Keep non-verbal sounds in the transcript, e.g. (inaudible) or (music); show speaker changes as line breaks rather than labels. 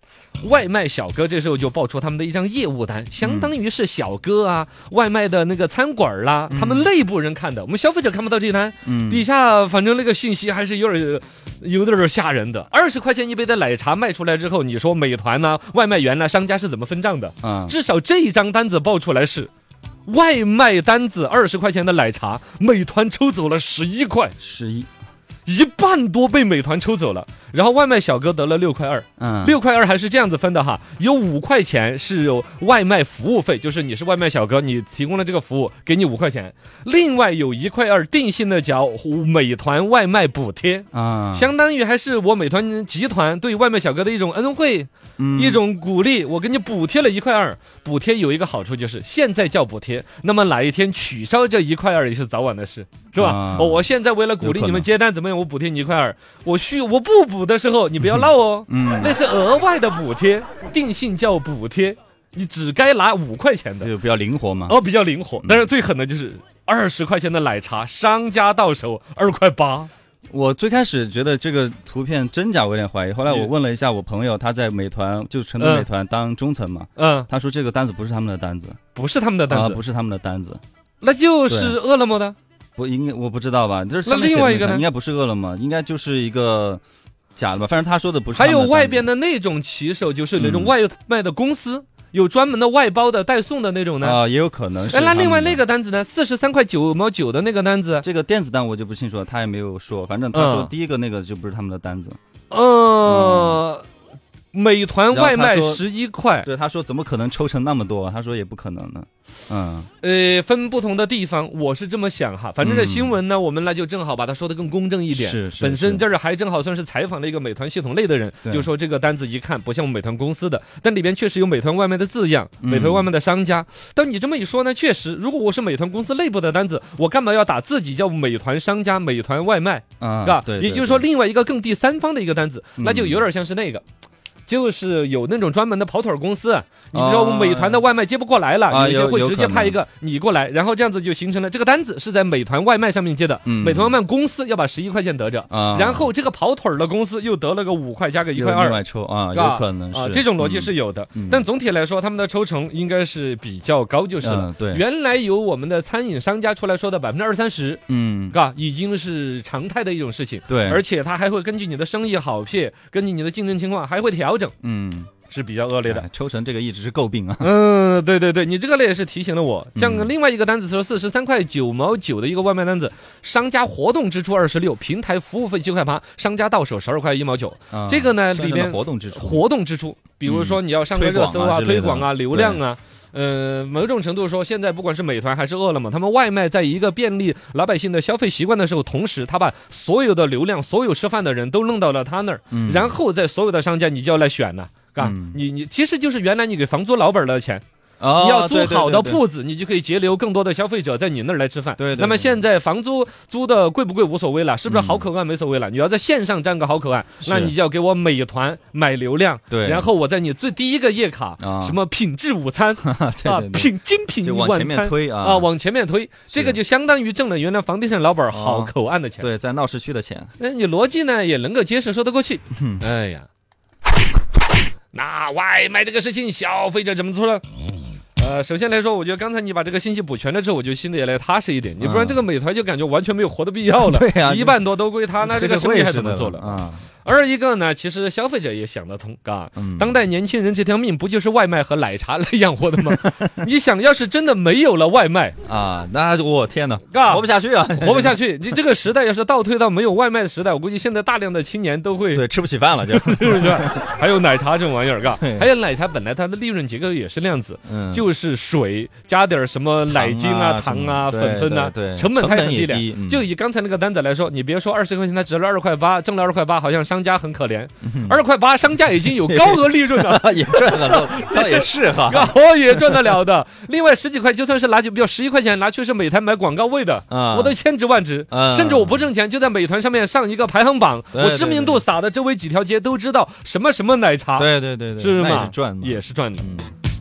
外卖小哥这时候就爆出他们的一张业务单，相当于是小哥啊、外卖的那个餐馆儿啦，他们内部人看的，我们消费者看不到这单。
嗯
底下反正那个信息还是有点有点儿吓人的。二十块钱一杯的奶茶卖出来之后，你说美团呐、外卖员呐、啊商家是怎么分账的？
啊，
至少这一张单子爆出来是。外卖单子二十块钱的奶茶，美团抽走了十一块，
十一，
一半多被美团抽走了。然后外卖小哥得了六块二，
嗯，
六块二还是这样子分的哈，有五块钱是有外卖服务费，就是你是外卖小哥，你提供了这个服务，给你五块钱，另外有一块二定性的缴美团外卖补贴。
啊，
相当于还是我美团集团对外卖小哥的一种恩惠，
嗯
一种鼓励，我给你补贴了一块二。补贴有一个好处就是现在叫补贴，那么哪一天取消这一块二也是早晚的事，是吧？
啊
哦，我现在为了鼓励
有可能
你们接单，怎么样？我补贴你一块二，我需我不补的时候，你不
(laughs)
要闹哦。
嗯
那是额外的补贴，定性叫补贴，你只该拿五块钱的，
就比较灵活嘛，
哦，比较灵活。
嗯
但是最狠的就是二十块钱的奶茶，商家到手二块八。
我最开始觉得这个图片真假我有点怀疑，后来我
嗯
问了一下我朋友，他在美团就成都美团当中层嘛，
嗯，
他说这个单子不是他们的单子，
不是他们的单
啊
子，
不是他们的单子，
那就是饿了么的。
不应该我不知道吧？这是
那
上面写的
另外一个呢
应该不是饿了么，应该就是一个假的吧？反正他说的不是他
还
们的
有
单子。
外边的那种骑手，就是那种
嗯
外卖的公司，有专门的外包的代送的那种呢。
啊，也有可能是
哎，
他
那
们的。
另外那个单子呢？四十三块九毛九的那个单子，
这个电子单我就不清楚了，他也没有说，反正他
嗯
说第一个那个就不是他们的单子。
呃，美团外卖
嗯然后他说
十一块，
对，他说怎么可能抽成那么多？他说也不可能的。嗯
呃，分不同的地方，我是这么想哈。反正这
嗯
新闻呢，我们那就正好把它说的更公正一点。
是是
本身
是
这儿还正好算是采访了一个美团系统内的人，
对
就说这个单子一看不像我们美团公司的，但里边确实有美团外卖的字样，美团
嗯
外卖的商家。但你这么一说呢，确实，如果我是美团公司内部的单子，我干嘛要打自己叫美团商家、美团外卖，
啊，
是吧？
对，
也
对
就是说，
对
另外一个更第三方的一个单子，那就
嗯
有点像是那个。就是有那种专门的跑腿儿公司，啊你比如说我们美团的外卖接不过来了，有
啊
一些
有
会
有
直
可
接派
能
一个你过来，然后这样子就形成了这个单子是在美团外卖上面接的，
嗯
美团外卖公司要把十一块钱得着，
啊，
然后这个跑腿儿的公司又得了个五块加个一块
又
二
另，外抽啊，
是吧
有可能
啊
是，
这种逻辑
嗯
是有的
嗯。
但总体来说，他们的抽成应该是比较高就是了
嗯。对
原来有我们的餐饮商家出来说的百分之二三十，
嗯，
嘎，已经是常态的一种事情。
对，
而且它还会根据你的生意好撇，根据你的竞争情况还会调整。
嗯
是比较恶劣的。
哎抽成这个一直是诟病啊。
嗯，对对对，你这个类也是提醒了我。
嗯
像另外一个单子说四十三块九毛九的一个外卖单子，商家活动支出二十六，平台服务费七块八，商家到手十二块一毛九。
啊
这个呢
算
里
上了
边
活动支出，
活动支出，比如说你要上个
推
热
广
搜
啊
啊、
之类
推
的
广啊、流量啊。呃，某种程度说，现在不管是美团还是饿了么，他们外卖在一个便利老百姓的消费习惯的时候，同时他把所有的流量、所有吃饭的人都弄到了他那儿，
嗯
然后在所有的商家你就要来选呐、嘎，
嗯
你你其实就是原来你给房租老板儿的钱，
哦
你要租
对对
好的
对对
铺子，你就可以截留更多的消费者在你那儿来吃饭。
对对对
那么现在房租租的贵不贵无所谓了，是不是
嗯
好口岸没所谓了？你要在线上占个好口岸，
是
那你就要给我美团买流量，
对
然后我在你最第一个页卡
啊，
什么品质午
(laughs)
餐啊，
对对对
品精品
就往前
晚
面
餐
推啊
啊，往前面推，这个
是
就相当于挣了原来房地产老板好
哦
口岸的钱。
对，在闹市区的钱，
那你逻辑呢也能够接受，说得过去。
嗯
哎呀，那外卖这个事情，消费者怎么说呢？呃，首先来说，我觉得刚才你把这个信息补全了之后，我就心里也来踏实一点。你不然
嗯
这个美团就感觉完全没有活的必要了。
(laughs) 对呀
一半多都归他，那这个生意还怎么做了？
啊？
二一个呢，其实消费者也想得通，嘎
嗯，
当代年轻人这条命不就是外卖和奶茶来养活
(laughs)
的吗？你想要是真的没有了外卖，
啊，那就我天哪，
嘎
活不下去啊，
活不下去。你这个时代要是倒退到没有外卖的时代，我估计现在大量的青年都会
对，吃不起饭了就，
(laughs) 是不是？还有奶茶这种玩意儿，嘎
对，
还有奶茶本来它的利润结构也是那样子，
嗯
就是水加点儿什么奶精啊、
糖啊
糖啊、
什么
粉分啊
对对，对
成本太很低
成本也低
廉。
嗯
就以刚才那个单子来说，你别说二十块钱，它值了二块八，挣了二块八，好像商家很可怜，
嗯
二块八商家已经有高额利润
(laughs)
了。
也赚很多，倒也是哈，
高也赚得了的，另外十几块就算是拿去，比如十一块钱拿去是美团买广告位的，
啊
我都千值万值，
啊
甚至我不挣钱就在美团上面上一个排行榜，
对
我知名度撒的周围几条街都知道什么什么奶茶，
对对对对，
啊是
那也
吗
是？赚嘛，
也是赚的。
嗯